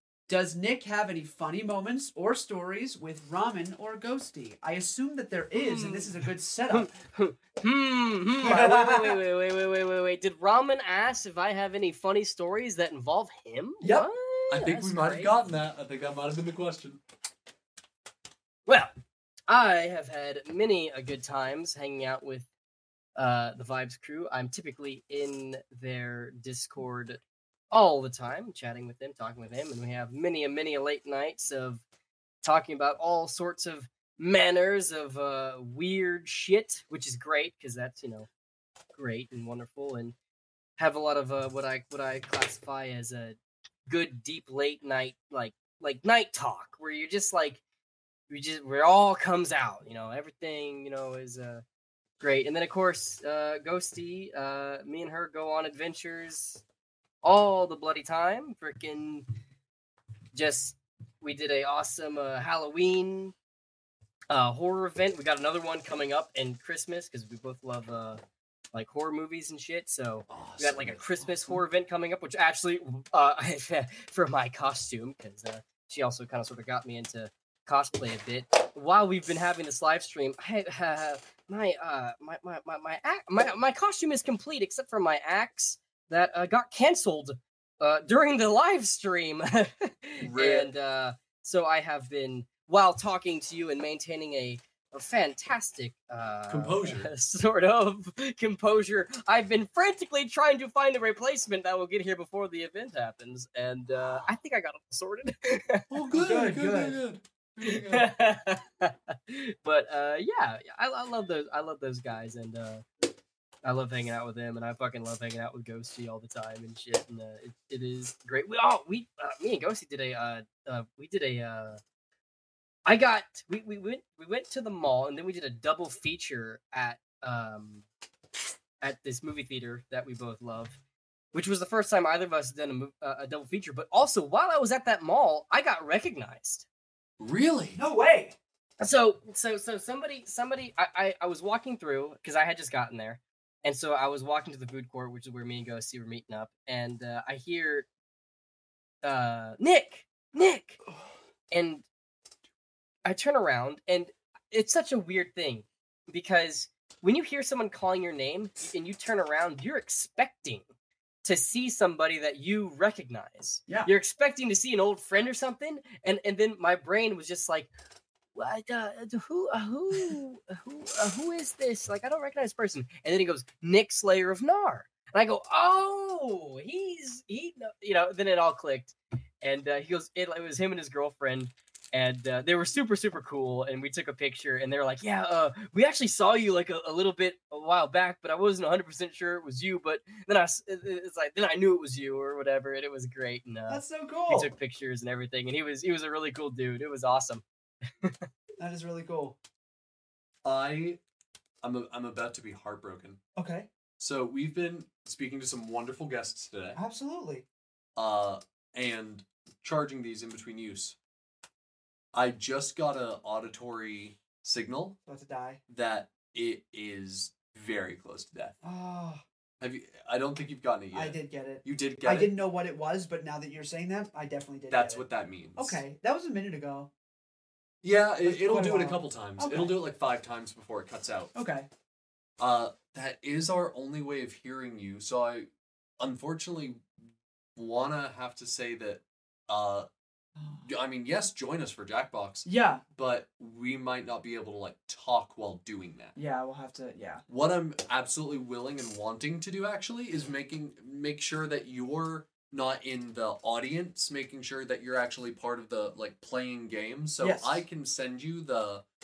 Does Nick have any funny moments or stories with Ramen or Ghosty? I assume that there is, and this is a good setup. Hmm. hmm. Wait, wait, wait, wait, wait, wait, wait, wait. Did Ramen ask if I have any funny stories that involve him? Yep. What? I think we That's might have crazy. gotten that. I think that might have been the question. Well, I have had many a good times hanging out with uh, the Vibes crew. I'm typically in their Discord all the time, chatting with them, talking with them, and we have many and many a late nights of talking about all sorts of manners of uh, weird shit, which is great because that's you know great and wonderful, and have a lot of uh, what I what I classify as a good deep late night like like night talk where you're just like we just where it all comes out you know everything you know is uh great and then of course uh ghosty uh me and her go on adventures all the bloody time freaking just we did a awesome uh, halloween uh horror event we got another one coming up in christmas because we both love uh like horror movies and shit so we got like a Awesome. Christmas horror event coming up, which actually uh, for my costume because uh, she also kind of sort of got me into cosplay a bit. While we've been having this live stream, I, uh, my, uh, my my my my ac- my my costume is complete except for my axe that uh, got canceled uh, during the live stream, Rip. and uh, so I have been while talking to you and maintaining a. A fantastic uh, Composure. sort of composure. I've been frantically trying to find a replacement that will get here before the event happens, and uh, I think I got it sorted. Oh, good, good, Good, good, good. Yeah. but uh, yeah, I, I love those. I love those guys, and uh, I love hanging out with them, and I fucking love hanging out with Ghosty all the time and shit. And uh, it, it is great. We all we uh, me and Ghosty did a uh, uh, we did a. Uh, I got we, we went we went to the mall and then we did a double feature at um at this movie theater that we both love, which was the first time either of us had done a, mov- uh, a double feature. But also while I was at that mall, I got recognized Really? no way. so so so somebody somebody I I, I was walking through because I had just gotten there, and so I was walking to the food court, which is where me and Ghosty were meeting up, and uh, I hear uh Nick Nick, and I turn around, and it's such a weird thing because when you hear someone calling your name and you turn around, you're expecting to see somebody that you recognize. Yeah. You're expecting to see an old friend or something, and and then my brain was just like, what, uh, uh, who, uh, who, who, uh, who is this? Like, I don't recognize this person. And then he goes, Nick Slayer of Nar, and I go, oh, he's he, kno-" you know. Then it all clicked, and uh, he goes, it, it was him and his girlfriend. And uh, they were super, super cool. And we took a picture, and they were like, "Yeah, uh, we actually saw you like a, a little bit a while back, but I wasn't 100 percent sure it was you. But then I, s- it- it's like, then I knew it was you or whatever, and it was great. And uh, That's so we cool. Oh. took pictures and everything. And he was, he was a really cool dude. It was awesome. That is really cool. I, I'm, a, I'm about to be heartbroken. Okay, So we've been speaking to some wonderful guests today, absolutely. uh, and charging these in between use. I just got a auditory signal About to die. that it is very close to death. Oh, Have you? I don't think you've gotten it yet. I did get it. You did get I it. didn't know what it was, but now that you're saying that, I definitely did. That's get what it. that means. Okay, that was a minute ago. Yeah, That's it, it'll quite a do it a while. couple times. Okay. It'll do it like five times before it cuts out. Okay. Uh, that is our only way of hearing you. So I, unfortunately, wanna have to say that. Uh, I mean, yes, join us for Jackbox, Yeah. but we might not be able to like talk while doing that. Yeah, we'll have to. Yeah. What I'm absolutely willing and wanting to do actually is making make sure that you're not in the audience, making sure that you're actually part of the like playing game. So Yes. I can send you the